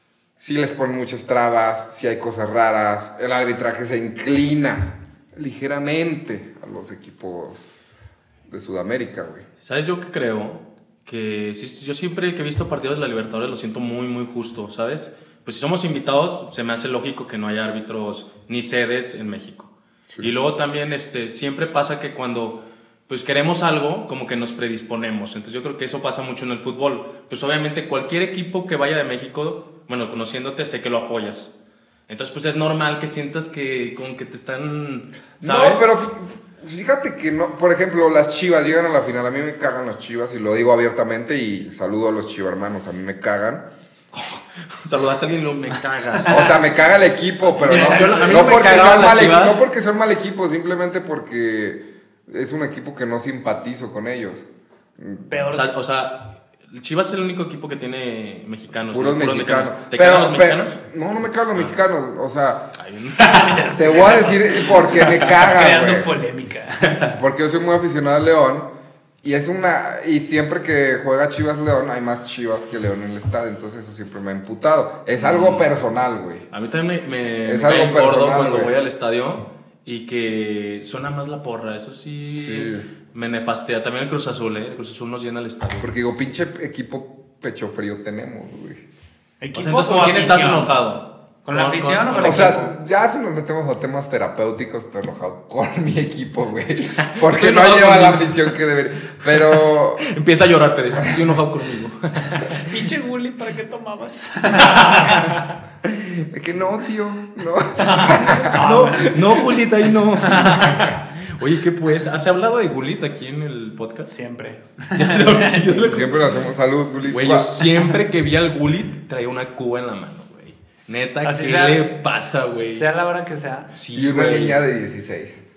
sí les ponen muchas trabas sí hay cosas raras el arbitraje se inclina ligeramente a los equipos de Sudamérica güey ¿Sabes yo que creo? Que sí- yo siempre que he visto partidos de la Libertadores lo siento muy, muy justo, ¿sabes? Pues si somos invitados, se me hace lógico que no haya árbitros ni sedes en México. Sí. Y luego también este, siempre pasa que cuando pues queremos algo, como que nos predisponemos. Entonces yo creo que eso pasa mucho en el fútbol. Pues obviamente cualquier equipo que vaya de México, bueno, conociéndote, sé que lo apoyas. Entonces pues es normal que sientas que como que te están... ¿sabes? No, pero fí- fíjate que no. Por ejemplo, las chivas llegan a la final. A mí me cagan las chivas y lo digo abiertamente. Y saludo a los chivarmanos. A mí me cagan. Saludaste a alguien y luego me cagas. O sea, me caga el equipo, pero no, Yo- a mí no no me porque cagaban son las mal equi- Chivas. no porque son mal equipo, simplemente porque es un equipo que no simpatizo con ellos. Peor. O sea, o sea, el Chivas es el único equipo que tiene mexicanos. Puros ¿no? mexicanos. ¿Te Pero- cagan los pero- mexicanos? Ah. no, no me cagan los mexicanos. O sea, Ay, no. te voy a decir porque me cagan, creando güey. polémica. Porque yo soy muy aficionado al León. Y es una. Y siempre que juega Chivas León, hay más Chivas que León en el estadio. Entonces eso siempre me ha imputado. Es Mm. algo personal, güey. a mí también me, me, Es me algo cae gordo personal, cuando güey. voy al estadio y que suena más la porra. Eso sí, Sí. me nefastea. También el Cruz Azul, ¿eh? El Cruz Azul nos llena el estadio. Porque digo, pinche equipo pecho frío tenemos, güey. O Equipo sea, entonces, ¿con o quién estás afición? enojado? ¿Con la afición o con el O sea, ya si nos metemos a temas terapéuticos, estoy enojado con mi equipo, güey. Porque Estoy no enojado lleva la conmigo. afición que debería. Pero. Empieza a llorar, Pedro. Estoy enojado conmigo. Pinche bully, ¿para qué tomabas? Es que no, tío. No. no, no, Gulita, ahí no. Ah, Oye, ¿qué pues? ¿Has hablado de Gulita aquí en el podcast? Siempre. Siempre lo hacemos salud, Guli. Güey, yo siempre que vi al Gulit traía una cuba en la mano, güey. Neta, Así ¿qué sea. le pasa, güey? Sea la hora que sea. Sí, Y una güey. niña de 16.